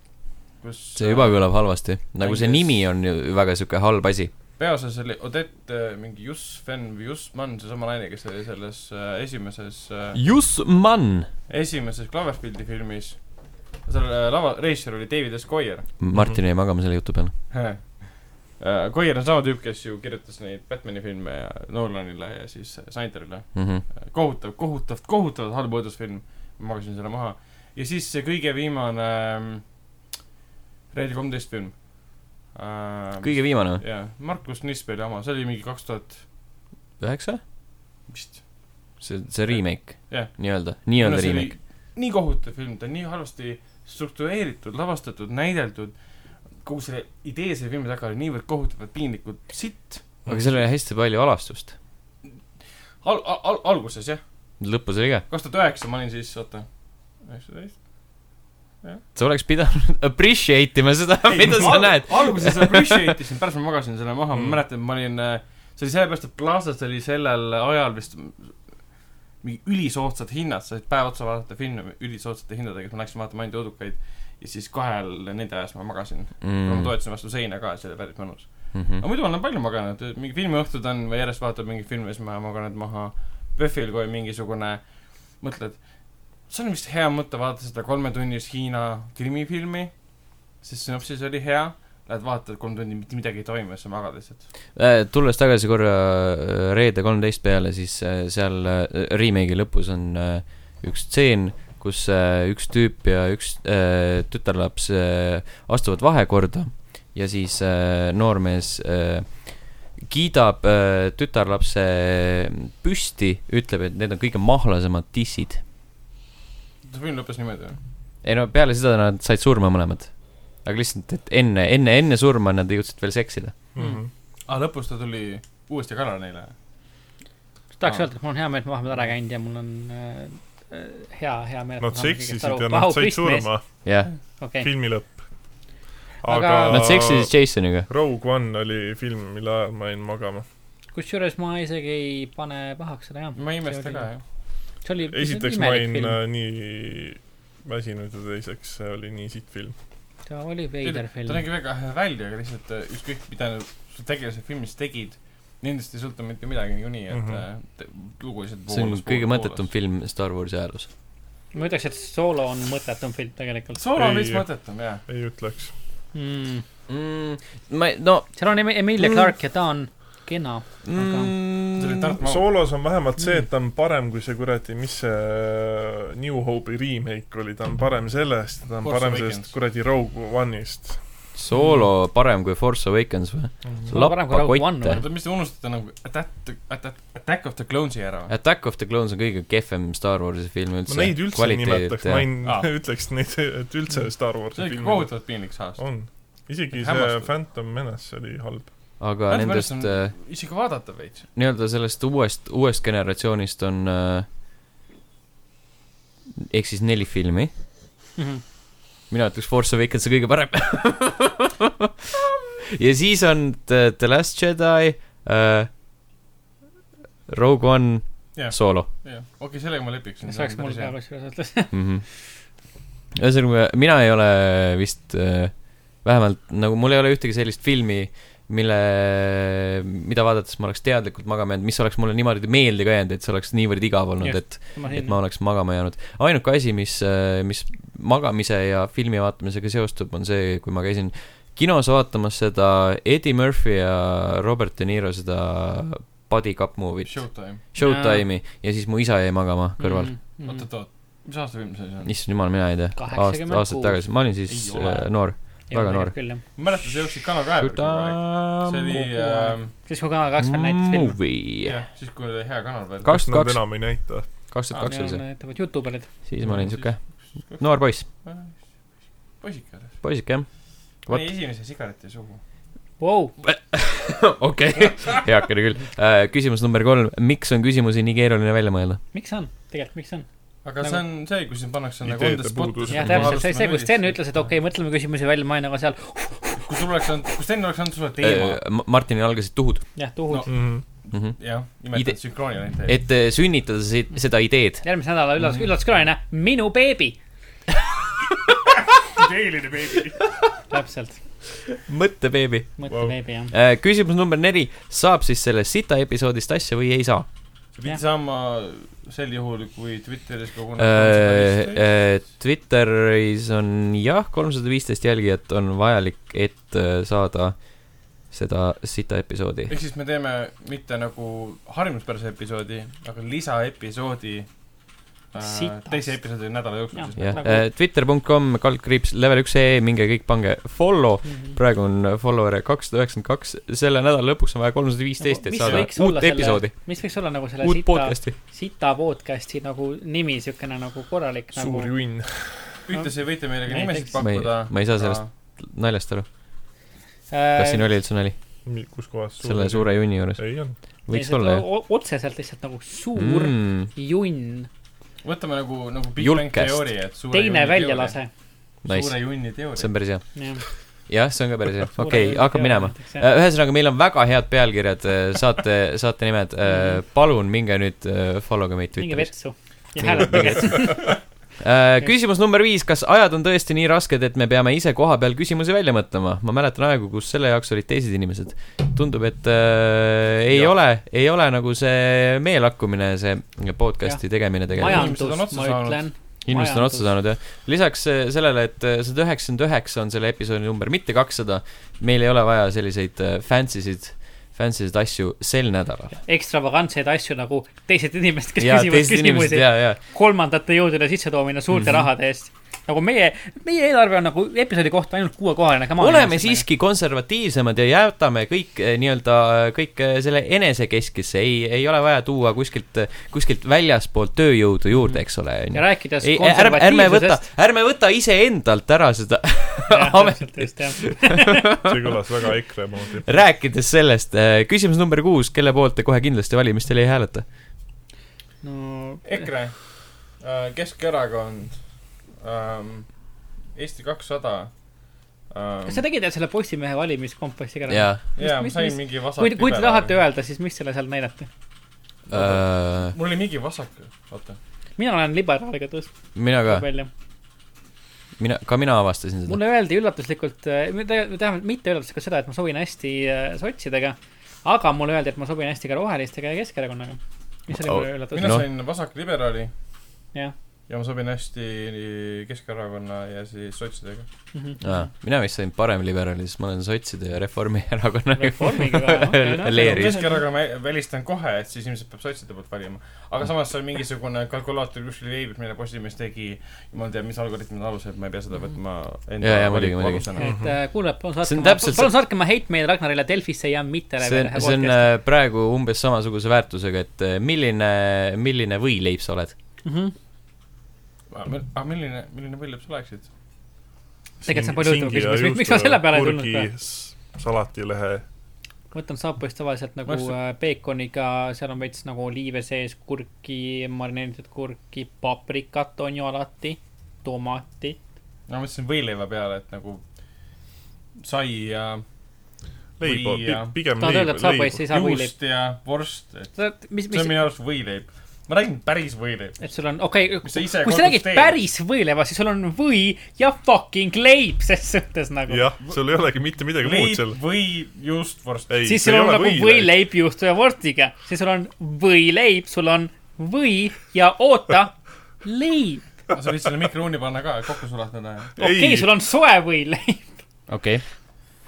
kus äh, see juba kõlab halvasti . nagu see nimi on ju väga sihuke halb asi . peaosas oli Odette äh, mingi Jussfen või Jussmann , seesama naine , kes oli selles äh, esimeses äh, , Jusman . esimeses Cloverfieldi filmis . seal äh, lava , reisijal oli David S. Goyer . Martin jäi magama selle jutu peale . Goyer on Äh, sama tüüp , kes ju kirjutas neid Batman'i filme ja Nolanile ja siis Snyderile . Mhm. kohutav , kohutav , kohutavalt halb õudusfilm , ma magasin selle maha . ja siis see kõige viimane ähm, Reede kolmteist film äh, . kõige viimane või ? jah , Markus Nisbeli oma , see oli mingi kaks tuhat üheksa ? vist . see , see remake Jah. . nii-öelda , nii-öelda remake . nii kohutav film , ta on nii halvasti struktureeritud , lavastatud , näideldud , kogu selle idee selle filmi taga oli niivõrd kohutavalt piinlikult sitt aga seal oli hästi palju alastust . al- , al- , al- , alguses jah , lõpus oli ka . kaks tuhat üheksa ma olin siis , oota , üheksateist . sa oleks pidanud appreciate ima seda , mida sa näed . alguses appreciate isin , pärast ma magasin selle maha , Mm. ma mäletan , ma olin , see oli sellepärast , et Plaza's oli sellel ajal vist mingi ülisoodsad hinnad , sa said päev otsa vaadata filme ülisoodsate hindadega , siis ma läksin vaatama ainult õudukaid ja siis kahel nende ajas ma magasin mm. . Mhm. ma toetasin vastu seina ka , see oli päris mõnus . aga muidu ma olen palju maganud , mingi filmiõhtud on või järjest vaatad mingeid filme , siis ma magan need maha . PÖFFil , kui mingisugune , mõtled , see on vist hea mõte vaadata seda kolmetunnist Hiina krimifilmi , sest sünopsis oli hea , lähed vaatad kolm tundi , mitte midagi ei toimu ja sa magad lihtsalt . tulles tagasi korra äh, Reede kolmteist peale , siis äh, seal äh, remake'i lõpus on äh, üks stseen , kus äh, üks tüüp ja üks äh, tütarlaps äh, astuvad vahekorda ja siis äh, noormees äh, kiidab äh, tütarlapse äh, püsti , ütleb , et need on kõige mahlasemad tissid . film lõppes niimoodi või ? ei no peale seda nad said surma mõlemad . aga lihtsalt , et enne , enne , enne surma nad jõudsid veel seksida . Mhm. aa , Ah, lõpus ta tuli uuesti kallale neile . tahaks Aa. öelda , et mul on hea meel , et ma vahepeal ära käinud ja mul on äh, äh, hea , hea meel . Nad seksisid ja nad said . surma , jah , okei , filmi lõpp . Aga- aga nad seksisid Jasoniga . Rogue One oli film , mille ajal ma jäin magama . kusjuures ma isegi ei pane pahaks seda enam . ma ei imesta ka , jah . see oli esiteks ma olin äh, nii väsinud ja teiseks see oli nii sitt film . ta oli ta veider film . nägi väga hea välja , aga lihtsalt äh, ükskõik , mida sa tegelased filmis tegid , nendest ei sõltu mitte midagi niikuinii , et mm Mhm. -hmm. te, lugu lihtsalt see on kõige mõttetum film Star Warsi ajaloos . ma ütleks , et Solo on mõttetum film tegelikult soolo on Ei- veits mõttetum , jah . ei ütleks . mm. . ma , no seal on Em- Emilia Mm. Clarke ja ta on kena . see oli mm, . Tartu Mm. Maa . soolos on vähemalt see , et ta on parem kui see kuradi , mis see äh, New Hope'i remake oli , ta on parem sellest , ta on Force parem Awakens. sellest kuradi Rogue One'ist . Soolo parem kui Force Awakens või ? lappakotte . oota , mis te unustate nagu Attack , Attack , Attack of the Clones'i ära või ? Attack of the Clones on kõige kehvem Star Warsi film üldse . ma neid üldse ei nimetaks , ma ei Aa. Mm. ütleks neid , et üldse Star see Warsi oli ikka film kohutavalt piinlik saast . on . isegi see Hämmastav. Phantom Menace oli halb . aga Märts nendest Märts äh, isegi vaadata veits . nii-öelda sellest uuest , uuest generatsioonist on äh, ehk siis neli filmi . mina ütleks Force Awakens on kõige parem . ja siis on The, the Last Jedi äh, , Rogue One Jah. yeah. , Solo . jah , okei , sellega ma lepiksin . see oleks mul ka . kusjuures ütles . Mhm. ühesõnaga , mina ei ole vist äh, , vähemalt nagu mul ei ole ühtegi sellist filmi , mille , mida vaadates ma oleks teadlikult magama jäänud , mis oleks mulle niimoodi meelde ka jäänud , et see oleks niivõrd igav olnud , et , et ma oleks magama jäänud . äh, ainuke asi , mis , mis magamise ja filmi vaatamisega seostub , on see , kui ma käisin kinos vaatamas seda Eddie Murphy ja Robert De Niro seda Body Cup movie'it , Showtime , Showtime'i ja siis mu isa jäi magama Mm-hmm. kõrval mm . Mhm. oot , oot , oot , mis aasta film see siis -hmm. on ? issand jumal , mina ei tea , aast, 86. aastaid tagasi , ma olin siis Ei ole. äh, noor . väga noor. küll jah . ma mäletan , sa jooksid Kanal kahe peal kogu aeg . see oli äh, , siis kui Kanal kaks veel Mm. näitas filme . movie , jah , siis kui oli hea kanal veel . kaks tuhat Nad kaks , enam ei näita . kaks tuhat kaks oli see , ettevõtjad , Youtuberid . siis ma olin siuke noor poiss , poisike alles . poisike jah . Vot. pani esimese sigareti suhu . Vau , okei , heakene küll . küsimus number kolm , miks on küsimusi nii keeruline välja mõelda ? miks on , tegelikult miks on ? aga Nagu- see on see , kui sind pannakse nagu Ideede on the spot puudus. jah , täpselt , see oli see , kus Sten ütles , et okei , mõtleme küsimusi välja , ma olin aga seal , kui sul oleks olnud , kui Sten oleks andnud sulle teema , Äh, Martinil algasid tuhud jah , tuhud No. no. . Mhm. mm . -hmm. jah , Ide- nimetad sünkrooni ainult . et äh, sünnitada siit seda ideed . järgmise nädala üllas , üllatuskülaline , minu beebi . ideeline beebi . täpselt , mõtle , beebi . mõtle Vau. beebi jah . Äh, küsimus number neli , saab siis sellest sita episoodist asja või ei saa ? see pidi Jah. saama sel juhul , kui Twitteris Äh, koguneb . Twitteris on jah , kolmsada viisteist jälgijat on vajalik , et äh, saada seda sita episoodi . ehk siis me teeme mitte nagu harjumuspärase episoodi , aga lisaepisoodi äh, Sitast. teise episoodi nädala jooksul Jah. siis . jah Äh, Nagu- , twitter.com , kaldkriips , level üks ee , minge kõik pange follow , Mhm. praegu on follower'e kakssada üheksakümmend kaks , selle nädala lõpuks on vaja kolmsada viisteist , et Mis saada võiks olla uut selle- episoodi , mis võiks olla nagu selle uut sita , podcast'i . sita podcast'i nagu nimi , siukene nagu korralik nagu suur . junn . ühtlasi võite meile ka nimesid Näiteks- ma ei pakkuda ., ma ei saa sellest naljast aru , Äh, kas siin oli üldse nali , kus kohas ? selle suure junni juures , ei olnud . võiks olla jah . otseselt lihtsalt nagu suur mm. junn , võtame nagu , nagu Big Bang Julkest. Theory , et suure teine junni teooria- väljalase . Nice , suure junni see teooria . on päris hea , jah , jah , see on ka päris hea , okei , hakkab minema . Äh, ühesõnaga , meil on väga head pealkirjad , saate , saate nimed , palun minge nüüd äh, follow ge meid minge Twitteris . vetsu ja hääletage . Äh, küsimus number viis , kas ajad on tõesti nii rasked , et me peame ise koha peal küsimusi välja mõtlema ? ma mäletan aegu , kus selle jaoks olid teised inimesed . tundub , et äh, ei ja. Jah. ole , ei ole nagu see meelakkumine , see podcast'i ja. tegemine tegelikult . Inimesed on majandus , otsa ma saanud. ütlen . inimesed on otsa saanud , jah . lisaks äh, sellele , et sada üheksakümmend üheksa on selle episoodi number , mitte kakssada , meil ei ole vaja selliseid äh, fancy sid , fancy sid asju sel nädalal . ekstravagantseid asju nagu teised inimesed , kes ja küsivad teised inimesed , Mhm. küsimusi ja , ja kolmandate jõudude sissetoomine suurte mm -hmm. rahade eest . nagu meie , meie eelarve on nagu episoodi kohta ainult kuuekohaline . oleme . siiski konservatiivsemad ja jätame kõik eh, nii-öelda , kõik eh, selle enesekeskesse , ei , ei ole vaja tuua kuskilt , kuskilt väljaspoolt tööjõudu juurde , eks ole , ja on ju . rääkides ei , ärme , ärme võta , ärme võta iseendalt ära seda , konservatiivsusest . see kõlas väga EKRE moodi . rääkides sellest , küsimus number kuus , kelle poolt te kohe kindlasti valimistel ei hääleta ? no EKRE , Keskerakond , Eesti kakssada . kas sa tegid selle Postimehe valimiskompassi ka ära ? jaa , jaa , ma mis- sain mis- mingi vasak . kui , kui te tahate . öelda , siis mis selle seal näidati ? Äh, mul oli mingi vasak , oota . mina olen liberaaliga tõstnud mina ka , välja . mina , ka mina avastasin seda . mulle öeldi üllatuslikult , äh, tähendab mitte üllatuslikult seda , et ma sobin hästi äh, sotsidega , aga mulle öeldi , et ma sobin hästi ka rohelistega ja Keskerakonnaga . mis oli Oh. mulle üllatus mina Noh. sain vasakliberaali Jah. ja ma sobin hästi Keskerakonna ja siis sotsidega . mm Aa, -hmm. . mina vist sain paremliberaali , sest ma olen sotside ja Reformierakonnaga Reformiga noh, või? Okei, no. leeris . Keskerakonna ma välistan kohe , et siis ilmselt peab sotside poolt valima . aga Mm. samas see on mingisugune kalkulaator kuskil veebis , mille Postimees tegi . jumal teab , mis algoritmide alusel , ma ei pea seda võtma enda Jaa, jaa, Mm-hmm. muidugi, Mm-hmm. valiku muidugi. alusena. et äh, kuule , palun See saatke on , täpselt palun saatke oma hate meil Ragnarile Delfisse ja mitte see on , see on äh, praegu umbes samasuguse väärtusega , et äh, milline , milline võileib sa oled . on . aga aga milline , milline võljapp sa oleksid ? Tegelikult see on palju huvitavam küsimus. Miks- miks ma selle peale ei tulnud kohe? ? salatilehe , ma võtan saapoist tavaliselt nagu Ma just- äh, peekoniga , seal on veits nagu oliive sees , kurki , marineeritud kurki , paprikat on ju alati , tomatit . ma mõtlesin võileiva peale , et nagu sai ja leiba Või, jah. , pigem tahad öelda , leiba et , leiba saapoist . ei saa võileib ? juust ja vorst , et mis , see on mis , minu arust võileib . ma räägin päris võileib . et sul on , okei okay, , mis sa ise kui sa räägid päris võileiva , siis sul on või ja fucking leib ses suhtes nagu . jah , sul ei olegi mitte midagi muud seal leib . või juustvorst . ei , siis sul on nagu võileib juustu ja vorstiga , siis sul on võileib , sul on või ja oota , leib . sa võid selle mikrouuni panna ka , kokku sulatada ja okei okay, , Ei. sul on soe võileib . okei okay. .